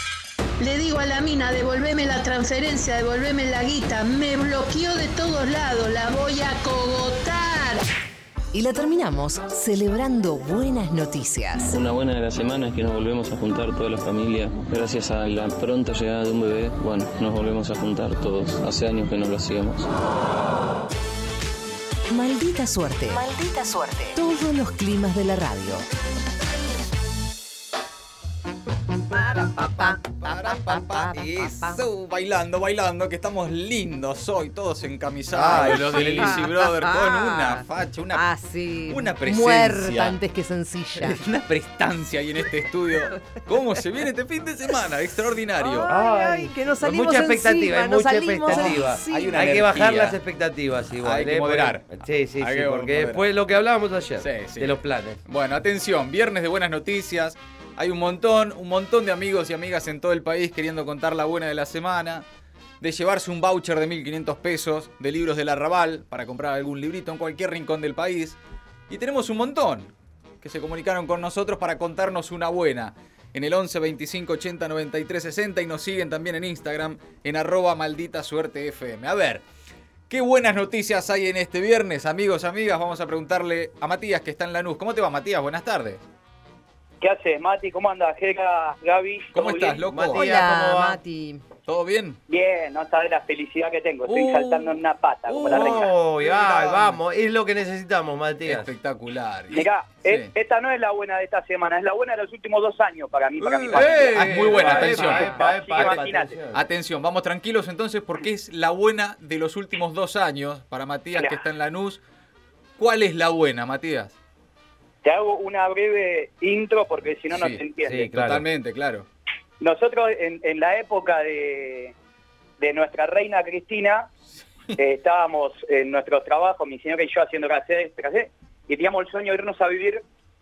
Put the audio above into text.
Le digo a la mina, devolveme la transferencia, devolveme la guita. Me bloqueó de todos lados, la voy a cogotar. Y la terminamos celebrando buenas noticias. Una buena de la semana es que nos volvemos a juntar toda la familia. Gracias a la pronta llegada de un bebé, bueno, nos volvemos a juntar todos. Hace años que no lo hacíamos. Maldita suerte. Maldita suerte. Todos los climas de la radio. Para, pa, pa, Eso, bailando, bailando, que estamos lindos hoy, todos encamisados, los del Elisi Brother, con una facha, una, Ah, sí. una presencia. Muerta antes que sencilla. una prestancia ahí en este estudio. ¿Cómo se viene este fin de semana? Extraordinario. Ay, Ay, que nos Hay salimos mucha expectativa, encima, hay nos mucha salimos expectativa. encima. Hay una Hay que energía. bajar las expectativas igual. Hay que ¿eh? Porque- moderar. Sí, sí, Hay sí. que Porque moderar. después lo que hablábamos ayer Sí, sí. de los planes. Bueno, atención, viernes de buenas noticias. Hay un montón, un montón de amigos y amigas en todo el país queriendo contar la buena de la semana. De llevarse un voucher de 1.500 pesos de libros del arrabal para comprar algún librito en cualquier rincón del país. Y tenemos un montón que se comunicaron con nosotros para contarnos una buena. En el 11 25 80 93 60 y nos siguen también en Instagram en arroba maldita suerte FM. A ver, qué buenas noticias hay en este viernes, amigos, amigas. Vamos a preguntarle a Matías que está en Lanús. ¿Cómo te va, Matías? Buenas tardes. ¿Qué haces, Mati? ¿Cómo andas, Jera, Gaby? ¿Cómo ¿Todo estás, bien? loco? Matías. Hola, ¿Cómo va? Mati. ¿Todo bien? Bien, no sabes la felicidad que tengo. Estoy Uh. saltando en una pata, como la Uh. reina. Uy, ay, Grande. vamos, es lo que necesitamos, Matías. Espectacular. Mirá, Sí. e- esta no es la buena de esta semana, es la buena de los últimos dos años para mí, para mi Eh, familia. eh, es muy buena, Epa, atención. epa, epa, Epa, así que epa, imagínate. atención. Atención, vamos tranquilos entonces porque es la buena de los últimos dos años para Matías que Claro. está en Lanús. ¿Cuál es la buena, Matías? Te hago una breve intro porque si no, no Sí, se entiende. sí. Claro. Totalmente, claro. Nosotros, en, en la época de, de nuestra reina Cristina, eh, estábamos en nuestros trabajos, mi señora y yo haciendo casé, y teníamos el sueño de irnos a vivir